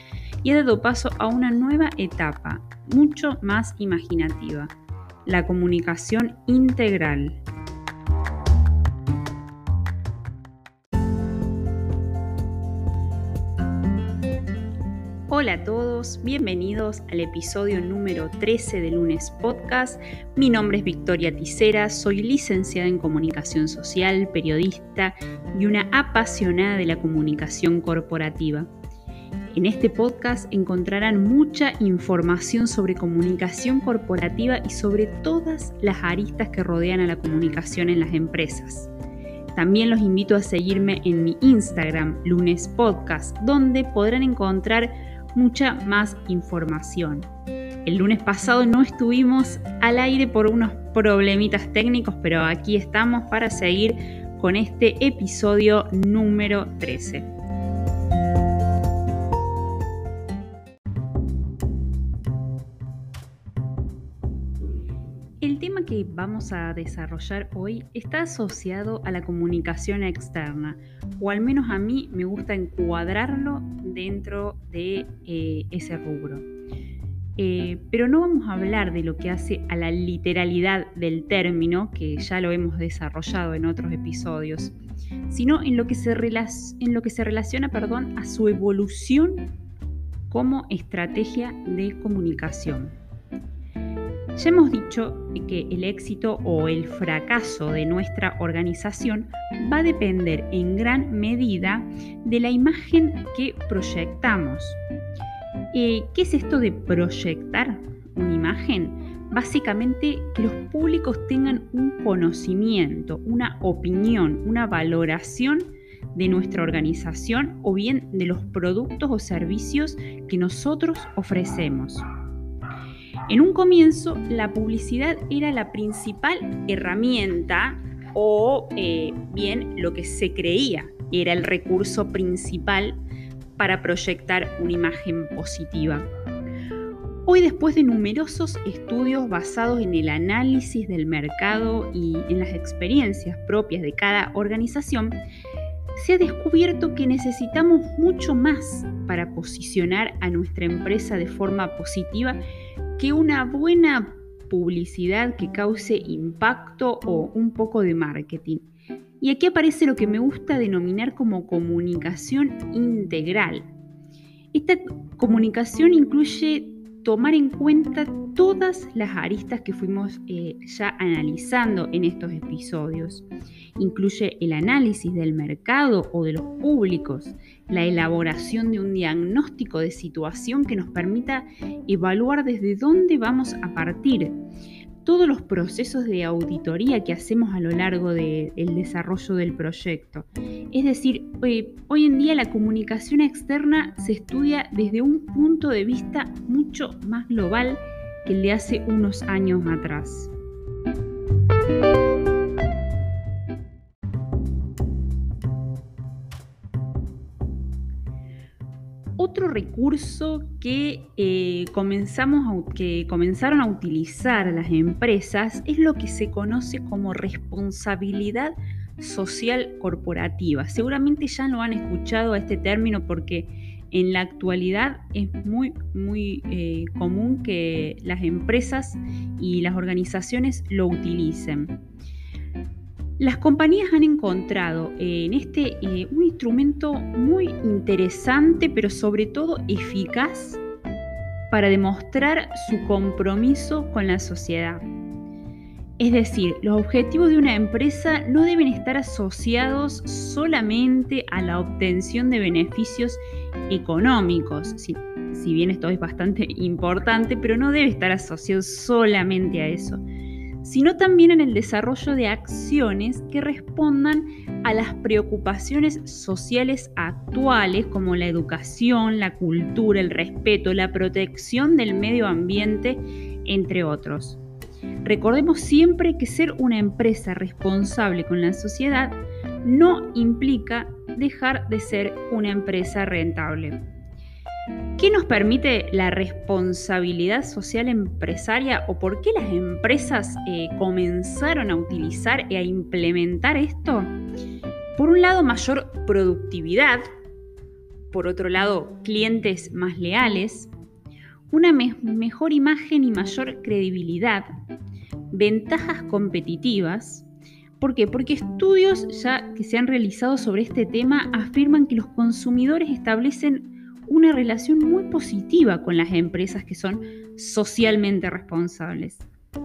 y ha dado paso a una nueva etapa, mucho más imaginativa, la comunicación integral. Hola a todos, bienvenidos al episodio número 13 de Lunes Podcast. Mi nombre es Victoria Ticera, soy licenciada en comunicación social, periodista y una apasionada de la comunicación corporativa. En este podcast encontrarán mucha información sobre comunicación corporativa y sobre todas las aristas que rodean a la comunicación en las empresas. También los invito a seguirme en mi Instagram, Lunes Podcast, donde podrán encontrar mucha más información. El lunes pasado no estuvimos al aire por unos problemitas técnicos, pero aquí estamos para seguir con este episodio número 13. Vamos a desarrollar hoy está asociado a la comunicación externa, o al menos a mí me gusta encuadrarlo dentro de eh, ese rubro. Eh, pero no vamos a hablar de lo que hace a la literalidad del término, que ya lo hemos desarrollado en otros episodios, sino en lo que se, en lo que se relaciona perdón, a su evolución como estrategia de comunicación. Ya hemos dicho que el éxito o el fracaso de nuestra organización va a depender en gran medida de la imagen que proyectamos. Eh, ¿Qué es esto de proyectar una imagen? Básicamente que los públicos tengan un conocimiento, una opinión, una valoración de nuestra organización o bien de los productos o servicios que nosotros ofrecemos. En un comienzo, la publicidad era la principal herramienta o eh, bien lo que se creía era el recurso principal para proyectar una imagen positiva. Hoy, después de numerosos estudios basados en el análisis del mercado y en las experiencias propias de cada organización, se ha descubierto que necesitamos mucho más para posicionar a nuestra empresa de forma positiva que una buena publicidad que cause impacto o un poco de marketing. Y aquí aparece lo que me gusta denominar como comunicación integral. Esta comunicación incluye tomar en cuenta todas las aristas que fuimos eh, ya analizando en estos episodios. Incluye el análisis del mercado o de los públicos, la elaboración de un diagnóstico de situación que nos permita evaluar desde dónde vamos a partir, todos los procesos de auditoría que hacemos a lo largo del desarrollo del proyecto. Es decir, hoy, hoy en día la comunicación externa se estudia desde un punto de vista mucho más global que el de hace unos años atrás. Otro recurso que, eh, comenzamos que comenzaron a utilizar las empresas es lo que se conoce como responsabilidad social corporativa. Seguramente ya lo han escuchado a este término porque en la actualidad es muy, muy eh, común que las empresas y las organizaciones lo utilicen. Las compañías han encontrado en este eh, un instrumento muy interesante, pero sobre todo eficaz para demostrar su compromiso con la sociedad. Es decir, los objetivos de una empresa no deben estar asociados solamente a la obtención de beneficios económicos, si, si bien esto es bastante importante, pero no debe estar asociado solamente a eso sino también en el desarrollo de acciones que respondan a las preocupaciones sociales actuales como la educación, la cultura, el respeto, la protección del medio ambiente, entre otros. Recordemos siempre que ser una empresa responsable con la sociedad no implica dejar de ser una empresa rentable. ¿Qué nos permite la responsabilidad social empresaria o por qué las empresas eh, comenzaron a utilizar y a implementar esto? Por un lado, mayor productividad, por otro lado, clientes más leales, una mejor imagen y mayor credibilidad, ventajas competitivas. ¿Por qué? Porque estudios ya que se han realizado sobre este tema afirman que los consumidores establecen una relación muy positiva con las empresas que son socialmente responsables.